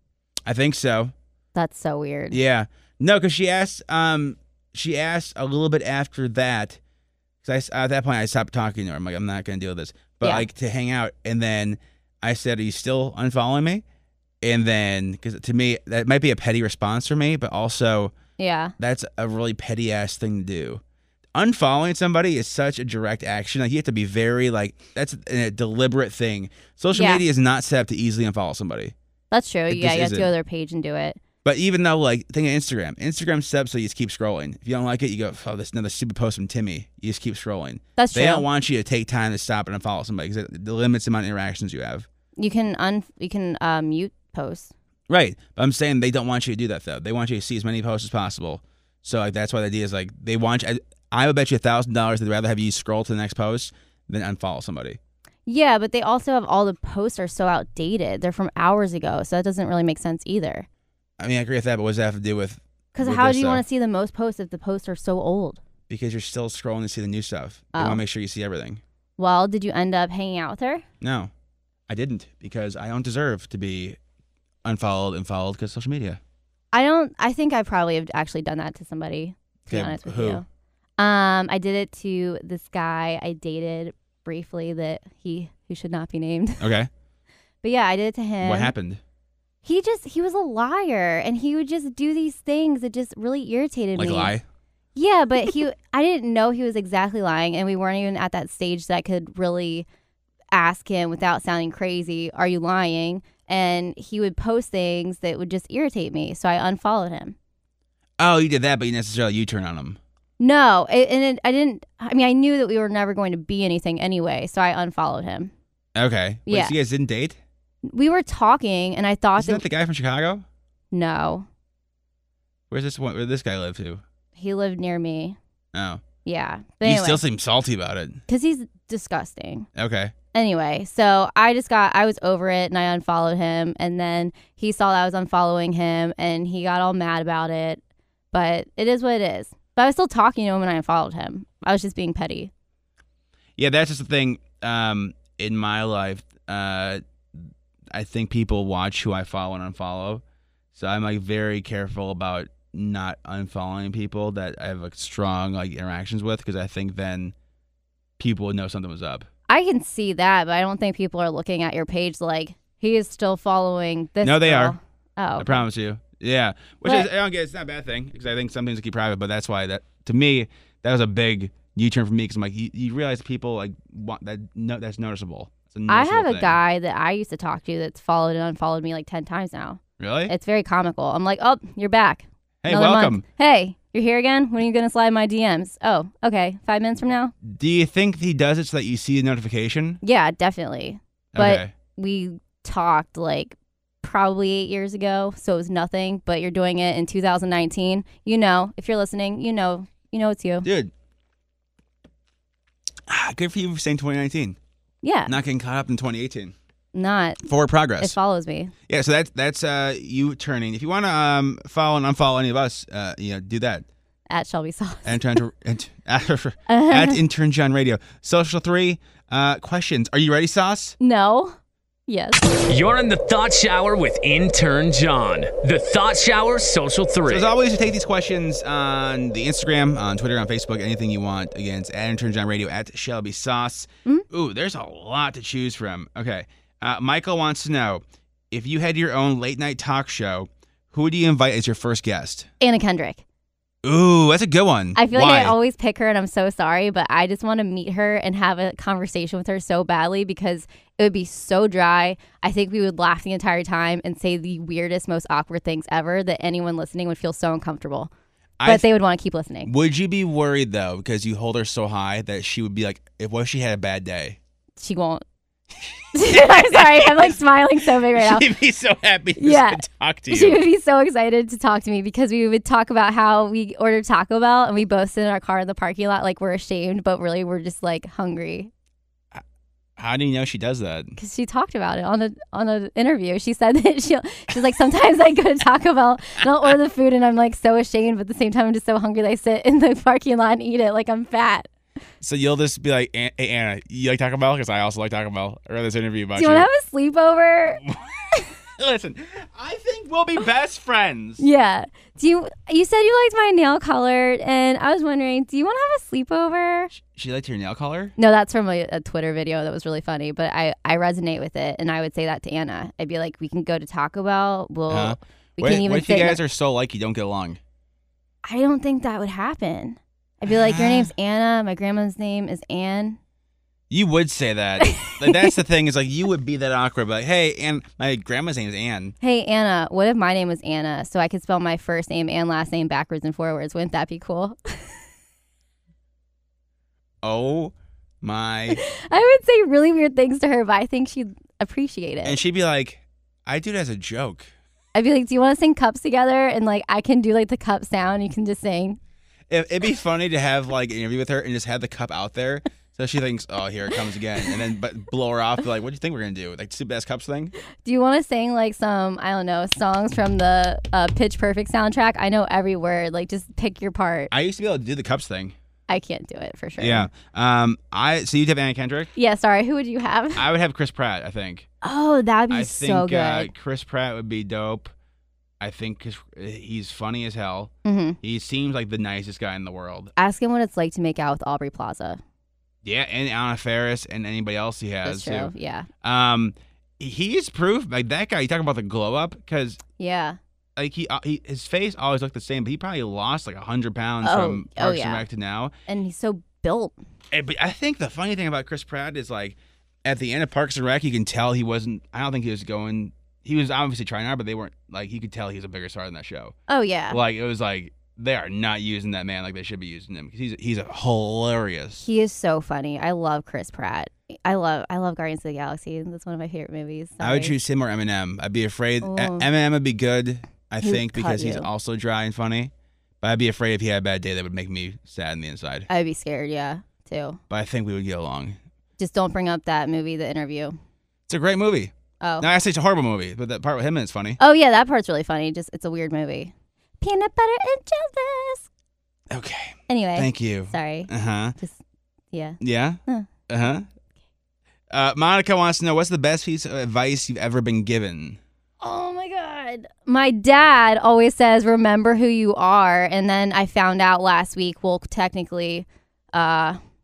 I think so. That's so weird. Yeah. No, because she asked. Um, she asked a little bit after that. Because I at that point I stopped talking to her. I'm like, I'm not gonna deal with this. But Yeah. like to hang out, and then I said, Are you still unfollowing me? And then because to me that might be a petty response for me, but also Yeah. that's a really petty ass thing to do. Unfollowing somebody is such a direct action. Like you have to be very like that's a deliberate thing. Social Yeah. media is not set up to easily unfollow somebody. That's true. It Yeah, just you have to go isn't. to their page and do it. But even though, like, think of Instagram. Instagram's set up so you just keep scrolling. If you don't like it, you go, oh, this another stupid post from Timmy. You just keep scrolling. That's they true. don't want you to take time to stop and unfollow somebody because it, it limits the amount of interactions you have. You can un you can uh, mute posts. Right. But I'm saying they don't want you to do that, though. They want you to see as many posts as possible. So like, that's why the idea is, like, they want you, I, I would bet you $1,000 they'd rather have you scroll to the next post than unfollow somebody. Yeah, but they also have all the posts are so outdated. They're from hours ago, so that doesn't really make sense either. I mean, I agree with that, but what does that have to do with. Because with how this, do you though? want to see the most posts if the posts are so old? Because you're still scrolling to see the new stuff. They Oh. want to make sure you see everything. Well, did you end up hanging out with her? No, I didn't because I don't deserve to be unfollowed and followed because social media. I don't. I think I probably have actually done that to somebody. To be Okay, honest with who? you, um, I did it to this guy I dated briefly that he who should not be named. Okay. But yeah, I did it to him. what happened? He just he was a liar, and he would just do these things that just really irritated Like me. lie? Yeah, but he I didn't know he was exactly lying, and we weren't even at that stage that I could really ask him without sounding crazy. Are you lying? And he would post things that would just irritate me, so I unfollowed him. Oh, you did that, but you necessarily you turn on them. No, it, and it, I didn't. I mean, I knew that we were never going to be anything anyway, so I unfollowed him. Okay. Wait, Yeah. so you guys didn't date? We were talking, and I thought Isn't that the guy from Chicago? no, Where's this one? Where this guy live to? he lived near me. Oh, Yeah, but you still anyway, seem salty about it. because he's disgusting. Okay. Anyway, so I just got I was over it, and I unfollowed him, and then he saw that I was unfollowing him, and he got all mad about it. But it is what it is. But I was still talking to him when I unfollowed him. I was just being petty. Yeah, that's just the thing. Um, in my life, uh, I think people watch who I follow and unfollow, so I'm like very careful about not unfollowing people that I have like strong like interactions with because I think then people would know something was up. I can see that, but I don't think people are looking at your page like he is still following this. no, they girl." are. Oh, I promise you. Yeah, which But- is, I don't get. It's not a bad thing because I think some things keep private, but that's why that to me that was a big U-turn for me because I'm like you, you realize people like want that no that's noticeable. It's a I have noticeable a thing. guy that I used to talk to that's followed and unfollowed me like ten times now. Really? It's very comical. I'm like, oh, you're back. Hey, Another month. welcome. Hey, you're here again. When are you gonna slide my DMs? Oh, okay, five minutes from now. Do you think he does it so that you see the notification? Yeah, definitely. But Okay. we talked like probably eight years ago, so it was nothing. But you're doing it in 2019. You know, if you're listening, you know, you know it's you. Dude. Ah, good for you for saying 2019. Yeah, Not getting caught up in 2018. not. Forward It progress. follows me. yeah, so that's that's uh, you turning. If you want to um, follow and unfollow any of us, uh, you know, do that. at Shelby Sauce. And turn to and- at intern John Radio. Social three uh, questions. Are you ready, Sauce? No. Yes. You're in the Thought Shower with Intern John. The Thought Shower Social 3. As always, you take these questions on the Instagram, on Twitter, on Facebook, anything you want. Again, it's at Intern John Radio, at Shelby Sauce. Hmm? Ooh, there's a lot to choose from. Okay. Uh, Michael wants to know if you had your own late night talk show, who do you invite as your first guest? Anna Kendrick. Ooh, that's a good one. I feel Why? like I always pick her and I'm so sorry, but I just want to meet her and have a conversation with her so badly because it would be so dry. I think we would laugh the entire time and say the weirdest, most awkward things ever that anyone listening would feel so uncomfortable. I But th- they would want to keep listening. Would you be worried though, because you hold her so high that she would be like, if what if she had a bad day? She won't. I'm sorry. I'm like smiling so big right now. She'd be so happy to Yeah. talk to She would you. be so excited to talk to me because we would talk about how we ordered Taco Bell and we both sit in our car in the parking lot like we're ashamed, but really we're just like hungry. How do you know she does that? because she talked about it on a on an interview. She said that she she's like sometimes I go to Taco Bell and I'll order the food and I'm like so ashamed, but at the same time I'm just so hungry that I sit in the parking lot and eat it like I'm fat. So you'll just be like, "An- hey, Anna, you like Taco Bell? Because I also like Taco Bell. I read this interview about Do you you. want to have a sleepover? Listen, I think we'll be best friends. yeah. Do you you said you liked my nail color and I was wondering, do you want to have a sleepover? She liked your nail color? No, that's from a, a Twitter video that was really funny, but I, I resonate with it, and I would say that to Anna. I'd be like, we can go to Taco Bell. We'll Huh? we Uh-huh. what, can even what if you sit in guys the- are so like you don't get along? I don't think that would happen. I'd be like, your name's Anna. My grandma's name is Anne. You would say that. like, that's the thing is like you would be that awkward. But like, hey, and my grandma's name is Anne. Hey, Anna, what if my name was Anna so I could spell my first name and last name backwards and forwards? Wouldn't that be cool? Oh my! I would say really weird things to her, but I think she'd appreciate it. and she'd be like, I do it as a joke. I'd be like, do you want to sing cups together? And like, I can do like the cup sound. You can just sing. It, it'd be funny to have like an interview with her and just have the cup out there. So she thinks, oh, here it comes again, and then but blow her off. Be like, what do you think we're gonna do? Like two best cups thing? Do you want to sing like some, I don't know, songs from the uh, Pitch Perfect soundtrack? I know every word. Like, just pick your part. I used to be able to do the cups thing. I can't do it for sure. Yeah. Um. I so you'd have Anna Kendrick. Yeah, sorry. Who would you have? I would have Chris Pratt. I think. Oh, that would be I think so good. Uh, Chris Pratt would be dope. I think Chris, he's funny as hell. Mhm. He seems like the nicest guy in the world. Ask him what it's like to make out with Aubrey Plaza. Yeah, and Anna Ferris and anybody else he has That's true. too. Yeah. Um, he's proof like that guy. You talking about the glow up because Yeah. like he, uh, he his face always looked the same, but he probably lost like hundred pounds Oh, from oh, Parks and yeah. Rec to now. And he's so built. And, but I think the funny thing about Chris Pratt is like at the end of Parks and Rec, you can tell he wasn't. I don't think he was going. He was obviously trying hard, but they weren't like you could tell he was a bigger star than that show. Oh, yeah. Like it was like they are not using that man like they should be using him because he's he's a hilarious. He is so funny. I love Chris Pratt. I love I love Guardians of the Galaxy. That's one of my favorite movies. I would Sorry. choose him or Eminem. I'd be afraid E- Ooh. Eminem would be good. I Oh. He would think because cut he's you. also dry and funny. But I'd be afraid if he had a bad day, that would make me sad on the inside. I'd be scared, yeah, too. But I think we would get along. Just don't bring up that movie, The Interview. It's a great movie. Oh. No, I say it's a horrible movie, but that part with him in it's funny. Oh yeah, that part's really funny. Just it's a weird movie. Peanut butter and jellies. Okay. Anyway. Thank you. Sorry. Uh huh. Just yeah. Yeah. Huh. Uh huh. Uh, Monica wants to know what's the best piece of advice you've ever been given. Oh my god. My dad always says remember who you are and then I found out last week, well technically uh